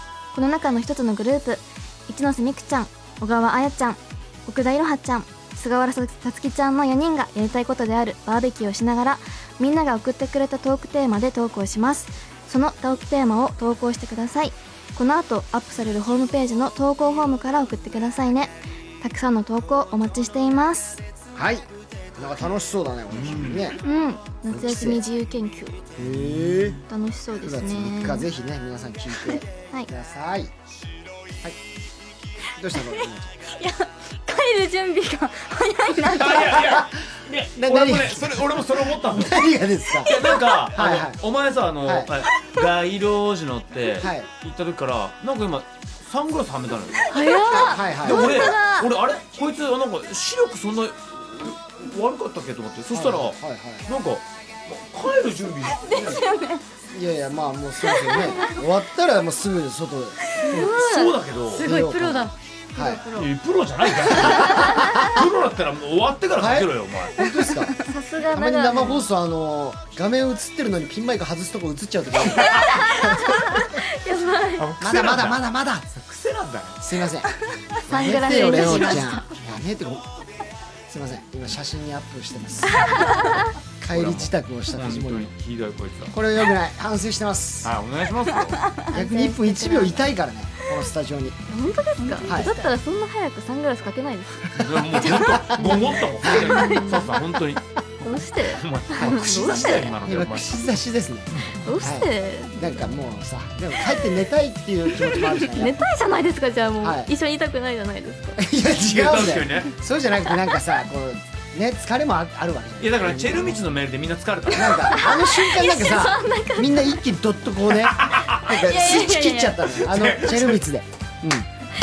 この中の一つのグループ、一ノ瀬美空ちゃん、小川彩ちゃん、奥田いろはちゃん、菅原さつきちゃんの4人がやりたいことであるバーベキューをしながら、みんなが送ってくれたトークテーマで投稿します。そのトークテーマを投稿してください。この後、アップされるホームページの投稿フォームから送ってくださいね。たくさんの投稿お待ちしています。はいなんか楽しそうだねこの日ねうん、夏休み自由研究。へえ楽しそうで9す月ね。 3日ぜひね皆さん聞いてはいく。ださいはい、どう したの帰る準備が早いなってな 俺も何ねそれ俺もそれ思ったんだよ何がです かいやなんか、はいはいあのお前さあの、はい街路樹乗ってはい行った時から、なんか今サングラスはめたのよはいはいで俺俺あれこいつなんか視力そんな悪かったっけと思ってそしたら、はいはいはいなんか帰る準備いやいやまあもうそうですよね終わったらもうすぐ外へそうだけどすごいプロだはいいやプロじゃないからプロだったらもう終わってからかけろよ、本当です かさすがたまに長生野。放送あの画面映ってるのにピンマイク外すとこ映っちゃうとかお前まだまだまだまだ癖なんだよすいませんサングやラスめてよにレオしンちゃまんしやた。めてよすいません今写真にアップしてます帰り自宅をした本藤当森にひどいこいつこれ良くない反省してますははいお願いしますよ逆に1分1秒痛いからねこのスタジオに本当ですか、はいだったらそんな早くサングラスかけないです。もうもっとごもっともんそうそう本当にどうしてお前もう串刺したよ今ので お今前串刺しですねどうして、なんかもうさでも帰って寝たいっていう気持ちもあるじゃない寝たいじゃないですか、じゃあもう、はい 一緒にいたくないじゃないですか。いや違うん確だかよにねそうじゃなくてなんかさこうね疲れもああるわけじゃんいやだからチェルミチのメールでみんな疲れたなん かあの瞬間なんかさみんな一気にどっとこう ねなんかスイッチ切っちゃったのよあのチェルミツで、うん、